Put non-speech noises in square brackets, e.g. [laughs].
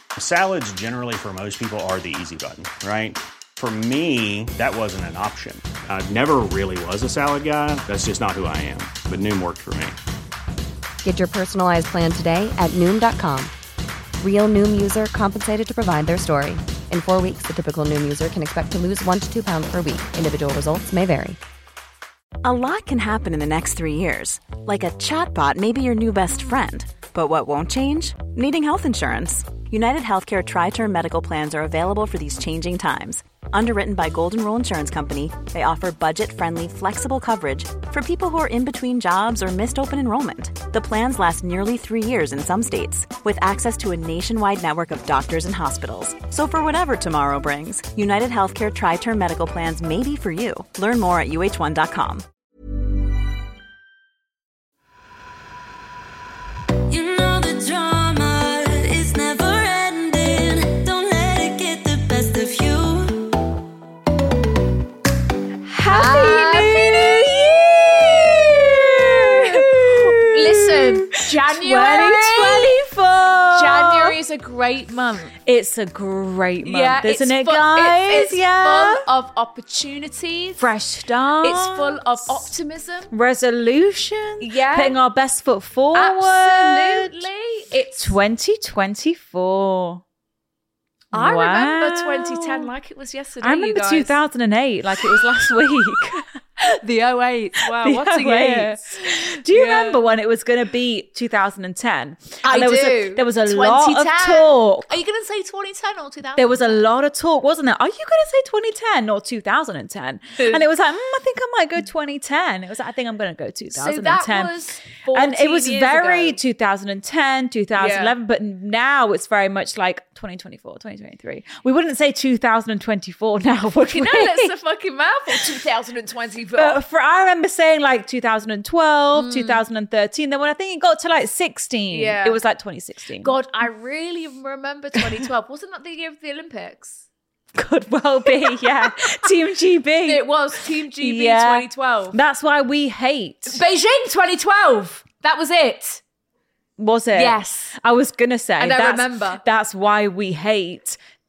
Salads, generally, for most people, are the easy button, right? For me, that wasn't an option. I never really was a salad guy. That's just not who I am. But Noom worked for me. Get your personalized plan today at Noom.com. Real Noom user compensated to provide their story. In four weeks, the typical Noom user can expect to lose one to two pounds per week. Individual results may vary. A lot can happen in the next three years. Like a chatbot may be your new best friend. But what won't change? Needing health insurance. United Healthcare Tri Term Medical Plans are available for these changing times. Underwritten by Golden Rule Insurance Company, they offer budget friendly, flexible coverage for people who are in between jobs or missed open enrollment. The plans last nearly three years in some states, with access to a nationwide network of doctors and hospitals. So, for whatever tomorrow brings, United Healthcare Tri Term Medical Plans may be for you. Learn more at uh1.com. You know the drama is never ending. Don't let it get the best of you. Listen, January. 2024. January is a great month. It's a great month, isn't it, full- guys? It's, it's yeah. full of opportunities. Fresh start. It's full of optimism. resolution. Yeah. Putting our best foot forward. Absolutely. It's 2024. I remember Wow. 2010 like it was yesterday. I you remember guys. 2008, like it was last [laughs] week. [laughs] The 08. Wow, The what a 08. year. Do you Yeah. remember when it was going to be 2010? I And there Was do. a, there was a lot of 2010. talk. Are you going to say 2010 or 2000? [laughs] There was a lot of talk, wasn't there? Are you going to say 2010 or 2010? and it was like, mm, I think I might go 2010. It was like, I think I'm going to go 2010. So that was and it was 14 years very ago. 2010, 2011, but now it's very much like 2024, 2023. We wouldn't say 2024 [laughs] now, would we? You know, [laughs] that's a fucking mouthful. 2024. But for I remember saying like 2012, 2013. Then when I think it got to like 16, Hmm. Yeah. it was like 2016. [laughs] God, I really remember 2012. Wasn't that the year of the [laughs] Olympics? could well be. [laughs] Yeah, Team GB. It was Team GB Yeah. 2012. That's why we hate. Beijing 2012. That was it. was it? Yes. I was gonna say. And I that's- remember. That's why we hate